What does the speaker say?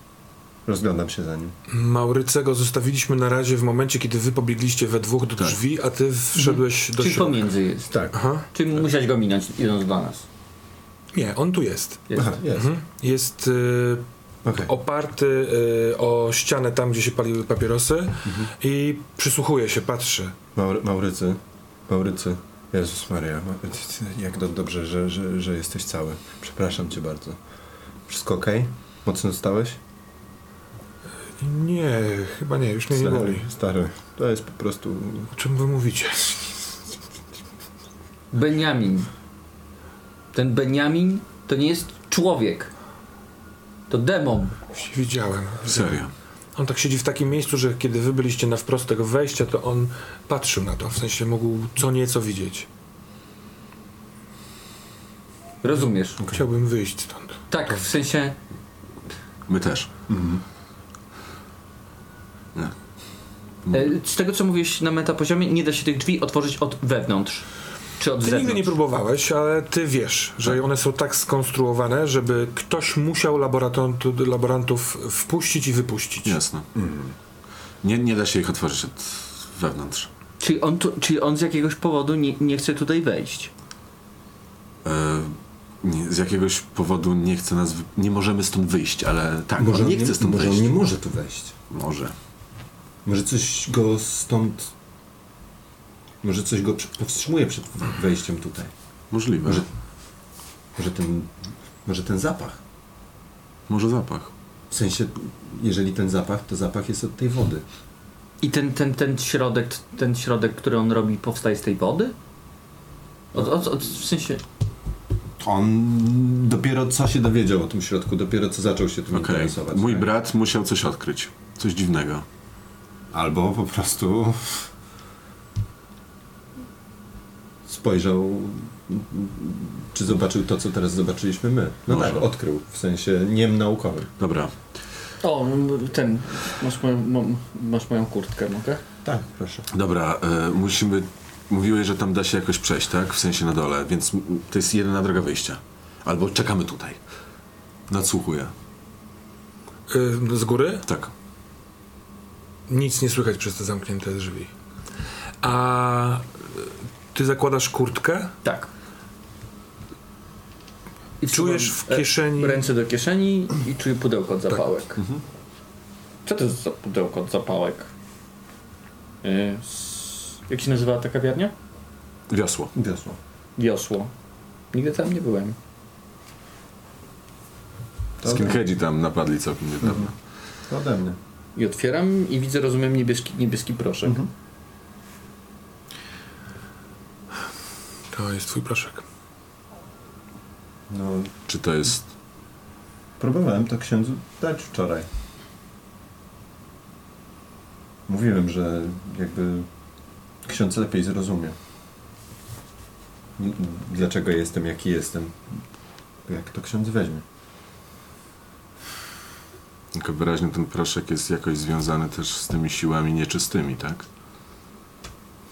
Rozglądam się za nim. Maurycego zostawiliśmy na razie w momencie, kiedy wy pobiegliście we dwóch do Tak. drzwi, a ty wszedłeś do Czyli środka. pomiędzy jest. Tak. Aha. Czyli musiałeś go minąć idąc do nas. Nie, on tu jest. Jest. Aha, jest. Mhm. Jest y, Okej. oparty y, o ścianę tam, gdzie się paliły papierosy i przysłuchuje się, patrzy. Maury, Maurycy. Maurycy. Jezus Maria. Ma- Jak do, dobrze, że, że, że jesteś cały. Przepraszam cię bardzo. Wszystko okej? Mocno stałeś? Nie, chyba nie, już mnie nie boli. Stary. To jest po prostu... O czym wy mówicie? Benjamin. Ten Benjamin to nie jest człowiek. To demon. Widziałem. Serio. On tak siedzi w takim miejscu, że kiedy wy byliście na wprost tego wejścia, to on patrzył na to, w sensie mógł co nieco widzieć. Rozumiesz? Chciałbym wyjść stąd. Tak, w sensie My też. e, z tego co mówiłeś na metapoziomie, nie da się tych drzwi otworzyć od wewnątrz. Czy od Ty nigdy zewnątrz. nie próbowałeś, ale ty wiesz, że one są tak skonstruowane, żeby ktoś musiał laborantów wpuścić i wypuścić. Jasne. Nie, nie da się ich otworzyć od wewnątrz. Czyli on, tu, czyli on z jakiegoś powodu nie, nie chce tutaj wejść. E, nie, z jakiegoś powodu nie chce nas... Nie możemy stąd wyjść, ale tak, Może on nie on chce stąd może wyjść. on nie może tu wejść. Może. Może coś go stąd... Może coś go powstrzymuje przed wejściem tutaj. Możliwe. Może- Może, ten... Może ten zapach. Może zapach. W sensie, jeżeli ten zapach, to zapach jest od tej wody. I ten, ten, ten środek, ten środek, który on robi, powstaje z tej wody? Od, od, od, w sensie. On dopiero co się dowiedział o tym środku, dopiero co zaczął się tym Okej. interesować. Mój tak? brat musiał coś odkryć. Coś dziwnego. Albo po prostu spojrzał, czy zobaczył to, co teraz zobaczyliśmy my. No Może. tak, odkrył, w sensie niem naukowym. Dobra. O, ten. Masz moją, mo- masz moją kurtkę, mogę? Tak, proszę. Dobra, e, musimy... Mówiłeś, że tam da się jakoś przejść, tak? W sensie na dole, więc to jest jedyna droga wyjścia. Albo czekamy tutaj. Nadsłuchuję. Y, z góry Tak. nic nie słychać przez te zamknięte drzwi. A ty zakładasz kurtkę? Tak. I Czujesz w wsuwam, e, kieszeni... Ręce do kieszeni i czuję pudełko od zapałek. Co to jest za pudełko od zapałek? E, s- jak się nazywa ta kawiarnia? Wiosło. Wiosło. Wiosło. Nigdy tam nie byłem. Skinheadzi tam napadli całkiem niedawno. To ode mnie. I otwieram i widzę, rozumiem, niebieski, niebieski proszek. To jest twój proszek. No, Czy to jest... próbowałem to księdzu dać wczoraj. Mówiłem, że jakby ksiądz lepiej zrozumie. N- Dlaczego jestem, jaki jestem. Jak to ksiądz weźmie. Tylko wyraźnie ten proszek jest jakoś związany też z tymi siłami nieczystymi, tak?